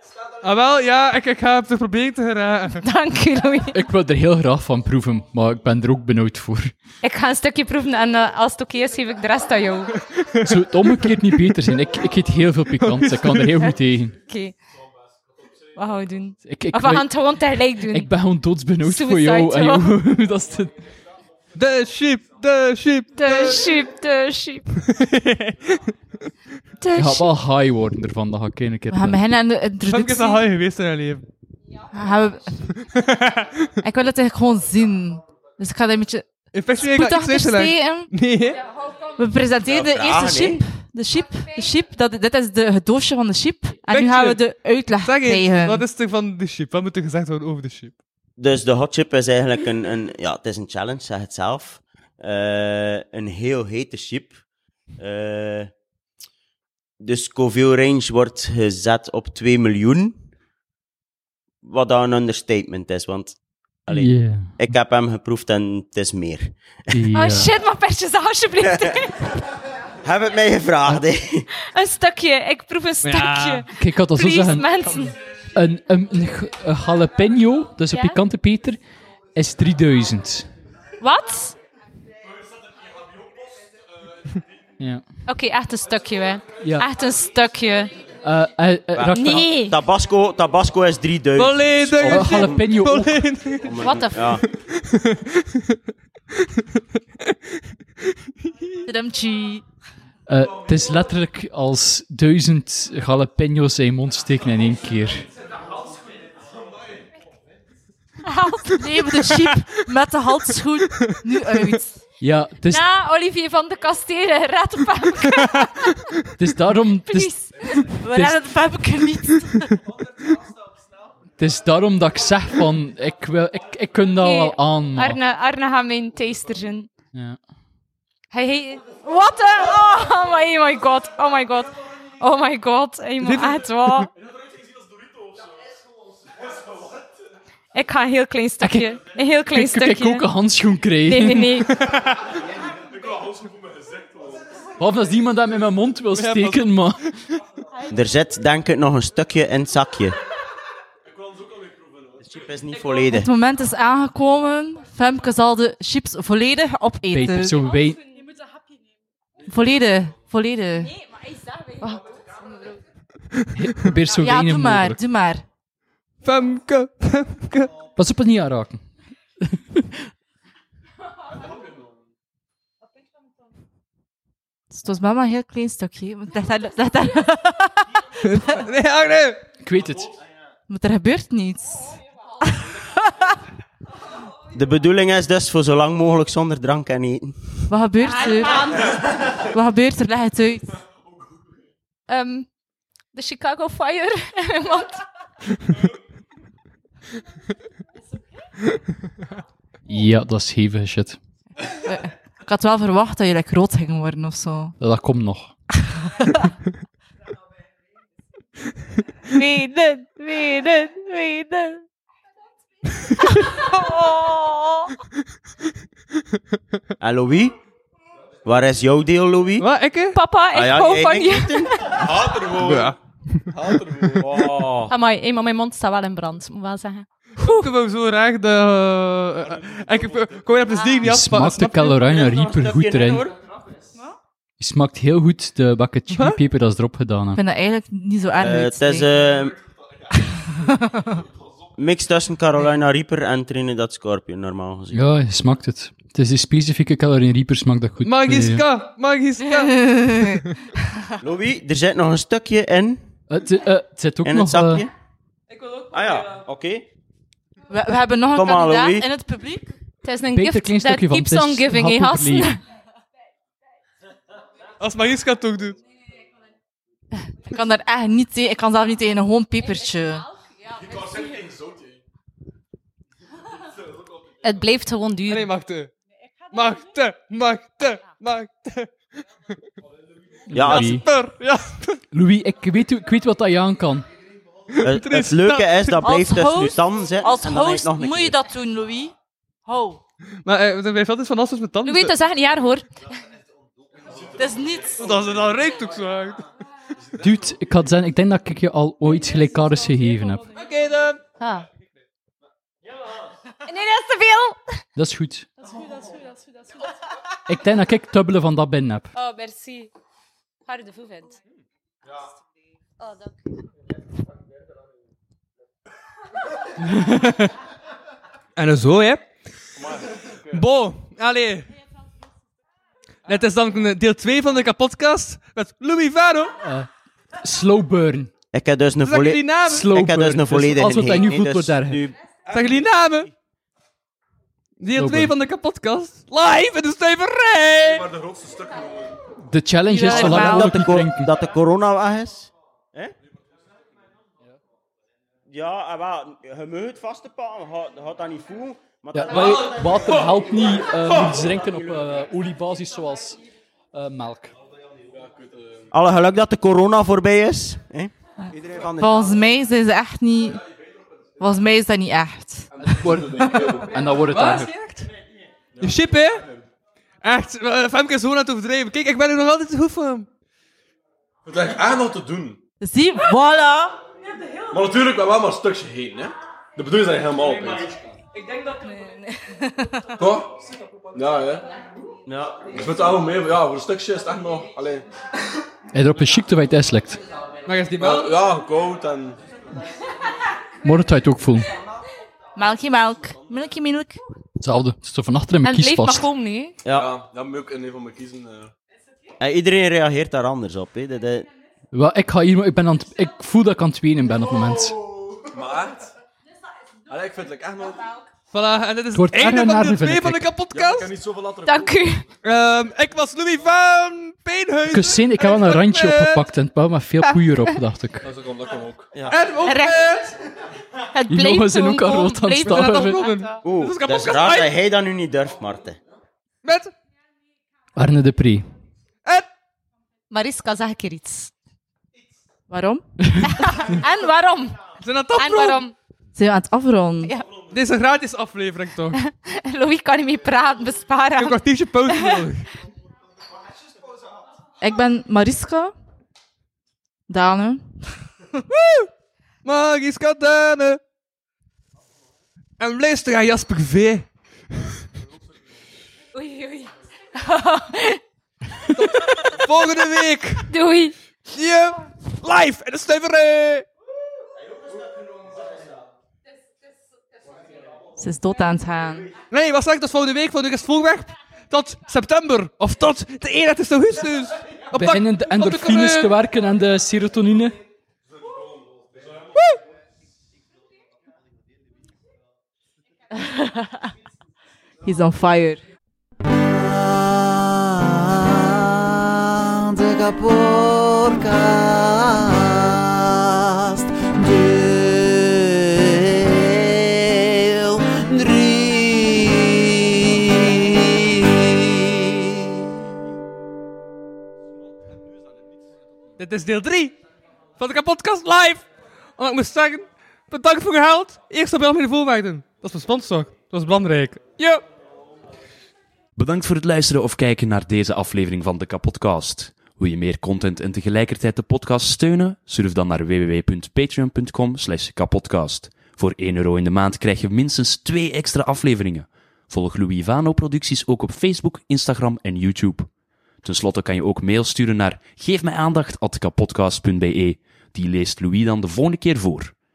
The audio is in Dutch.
Ah wel, ja, ik, ik ga het proberen te geraken. Dank u, Louis. Ik wil er heel graag van proeven, maar ik ben er ook benauwd voor. Ik ga een stukje proeven en eh, als het oké is, geef ik de rest aan jou. Oké. Zou het omgekeerd niet beter zijn? Ik, ik eet heel veel pikant, ik kan er heel goed tegen. Wat gaan we doen? Ik- ik of we wil- gaan het gewoon tegelijk doen. Ik ben gewoon doodsbenauwd voor Suicide jou. En roll. jou dat is de... De sheep, de sheep, De sheep, de sheep. De Je gaat sheep. wel high worden ervan, dat ga ik een keer We gaan doen. beginnen aan de Femke introductie. is al high geweest in haar leven. Gaan we- ik wil het echt gewoon zien. Dus ik ga daar een beetje Infectie, spoed achter steken. Nee. We presenteren de Ja, vragen, eerste sheep. De sheep. De sheep. Dat, dit is de, het doosje van de sheep. En nu gaan we de uitleg Zeg eens, krijgen. wat is er van de sheep? Wat moet er gezegd worden over de sheep? Dus de hot chip is eigenlijk een, een, ja, het is een challenge, zeg het zelf. Eh, een heel hete chip. Eh, de Scoville range wordt gezet op 2 miljoen. Wat dan een understatement is, want allee, Yeah. ik heb hem geproefd en het is meer. Oh shit, maar persjes, alsjeblieft. Heb het mij gevraagd, hè? een stukje, ik proef een stukje. Kijk, ik had dat zo Please, zeggen. mensen. Een, een, een, g- een jalapeno, dus een Ja? pikante peter, is 3000. Wat? Ja. Oké, echt een stukje, hè. Ja. Echt een stukje. Eh, Nee. Tabasco, Tabasco is 3000. Volledig Om- een Oh. chip. Eh, Jalapeno ook. om- om- What the ja. Tadamtje. Eh, het is letterlijk als 1000 jalapeno's in je mond steken in één keer. Help. Neem de sheep met de handschoen nu uit. Ja, het is, Na Olivier van de Kastelen, red de Femke. het is daarom... Het is, Please. We redden de Femke niet. het is daarom dat ik zeg van, ik, wil, ik, ik kun dat wel aan, maar- Arne, Arne gaat mijn taster zijn. Ja. Hij heet... What the... Oh my, oh my god, oh my god. Oh my god, hij moet echt wat. Ik ga een heel klein stukje. Een heel klein Ik stukje. ik ook een handschoen krijgen. Nee, nee, nee. Of als iemand dat met mijn mond wil steken, maar... Er zit denk ik nog een stukje in het zakje. Ik wil ook De chip is niet volledig. Het moment is aangekomen. Femke zal de chips volledig opeten. Peter, zo wij... Volledig. Volledig. Nee, maar hij Probeer zo Ja, weinig doe maar. mogelijk. Doe maar. Femke, Femke. Pas op het niet aanraken. Dus het was mama een heel klein stukje. Want Dat, dat, dat, dat- Nee, ah, nee. Ik weet het. Maar er gebeurt niets. De bedoeling is dus voor zo lang mogelijk zonder drank en eten. Wat gebeurt er? Wat gebeurt er? Leg het uit. Ehm, de Chicago Fire. Want... Ja, dat is hevige shit. Eh, Ik had wel verwacht dat je like, rood ging worden of zo. Dat komt nog. Wenen, wenen, wenen. Oh. En Louis? Waar is jouw deel, Louis? Wat, ik? Papa, ik Ah ja, hou nee, van ik je. Haat er gewoon. Ja. Haat er gewoon. Oh. Wow. Amai, hé, maar mijn mond staat wel in brand, moet wel zeggen. Ik wou zo graag de... eh, eh, ik ik wou dat plezier niet Je af. smaakt de Calorana Reaper goed erin. Je smaakt heel goed de bakken chilipeper dat ze erop gedaan Ik hebben. vind dat eigenlijk niet zo erg. Eh, uit Het te is spreken. een mix tussen Carolina Reaper en Trinidad Scorpion, normaal gezien. Ja, je smaakt het. Het is die specifieke Calorana Reaper smaakt dat goed. Eh, Ja. Magiska, magiska. Louis, er zit nog een stukje in. Het, zit ook in nog, het sapje. eh, Ik wil ook. Ah ja, oké. we, we hebben nog een Kom aan, kandidaat Louis. in het publiek. Het is een Peter, klein gift that stukje van keeps het on is giving, hé, hapelijk gasten. leven. Als magiska het toch doet. Ik kan daar echt niet tegen. Ik kan zelf niet tegen een gewoon pepertje. Het blijft gewoon duur. Nee, Machte. Machte, Machte, Machte. Ja, het- Jasper, ja. Louis, ik weet, ik weet wat dat je aan kan. het, het leuke is dat Als blijft tussen je host- tanden zitten. Als en dan heb je host het nog een moet je keer. dat doen, Louis. Hou. Maar eh, er blijft altijd van alles met tanden. Louis, dat is echt een jaar, hoor. Het is niets. Dat, dat ruikt ook zo uit. Dude, ik had zeggen, ik denk dat ik je al ooit gelijkaardigs gegeven heb. Oké dan. Nee, dat is te veel. Dat is goed. Dat is goed, dat is goed, dat is goed. Dat is goed. Ik denk dat ik dubbele van dat binnen heb. Oh, merci. Ga je de voet vindt. Oh, dank En zo, hè. Bo, allee. Dit is dan deel 2 van de kapotcast met Louis Vano. Slow burn. Ik heb dus een Zeg jullie volledige... namen? Slow Ik heb dus burn. een volledige... Dus als wat hij heen, nu hè, voelt, dus wordt daar- nu- Zeg jullie namen? Deel 2 van de kapotcast. Live in de stuiverij. Maar de grootste stukken gewoon. De challenge is zo lang Ja, dat, mogelijk de niet cor- drinken. dat de corona weg is. Hè? Ja, eh, wel, je moet het vast te pakken, je gaat- je gaat dat niet voelen. Maar Ja, dan- wa- water helpt niet eh, moet je drinken op eh, oliebasis zoals eh, melk. Alle geluk dat de corona voorbij is. Hè? Iedereen van de- Volgens mij zijn ze echt niet... Volgens mij is dat niet echt. En dan wordt het Wat? erger. Je chip, hè? Echt, eh, Femke is gewoon aan het overdreven. Kijk, ik ben er nog altijd te goed voor hem. Het lijkt aan om te doen. Zie, voilà. Maar natuurlijk, we hebben wel maar een stukje heen, hè. De bedoeling is dat je helemaal op bent. Ik denk dat... Nee, nee. Toch? Ja, hè. Ja. Dus met de oude mee, ja, voor een stukje is het echt nog... Allee. Hij erop een chic bij het slikt. Maar is die wel? Ja, koud en... Morgen zou je het ook voelen. Melkje melk. Melkje melk. Hetzelfde. Het zit zo van achter in mijn kies vast. komen, nee. Ja. Ja, dat moet ik in een van mijn kiezen. eh. En iedereen reageert daar anders op. Hè? Dat- dat- Wel, ik, ga hier, ik, ben aan het- ik voel dat ik aan het wenen ben op het moment. Maar echt? Allee, ik vind het echt nog... Voilà, en dit is Het het, wordt erger einde en van deel erger, 2 vind van de ik. Ja, ik kapotcast. kan niet zoveel later... Dank u. Ehm, ik was Louis van Peenhuizen. Kussin, ik heb wel een randje opgepakt en het bouw met veel poeier op, dacht ik. Dat komt, dat komt ook. En ook Recht. Het Die jongens zijn ook al rood aan het staan. is Oeh, dat is kapotcast raar dat live. hij dat nu niet durft, Marten. Met Arne de Pre. Mariska, zeg een keer iets. Waarom? En waarom? Zijn dat toch En waarom? Zijn we aan het afronden? Ja. Deze gratis aflevering toch? Ik Louis kan niet meer praten, besparen. heb een kwartiertje pauze nodig. Ik ben Mariska. Dane. Magisch katane. En luister aan Jasper V. Oei, oei. Volgende week. Doei. Zie je live in de stuiverij. Ze is dood aan het gaan. Nee, wat zeg ik? Dat is volgende week. Volgende week is het voorwerp. Tot september. Of tot de 31 augustus. Op dat- Beginnen de op de endorfines coureur. te werken en de serotonine. He's on fire. de kapotkast. Deel drie. Dit is deel 3 van de podcast live. Omdat ik moest zeggen, bedankt voor je geld. Eerst op België de voorwaarden. Dat is mijn sponsor. Dat is belangrijk. Ja. Bedankt voor het luisteren of kijken naar deze aflevering van de Kapodcast. Wil je meer content en tegelijkertijd de podcast steunen? Surf dan naar www.patreon.com slash kapodcast. Voor 1 euro in de maand krijg je minstens 2 extra afleveringen. Volg Louis Vano producties ook op Facebook, Instagram en YouTube. Ten slotte kan je ook mail sturen naar geefmijaandacht.kapodcast.be. Die leest Louis dan de volgende keer voor.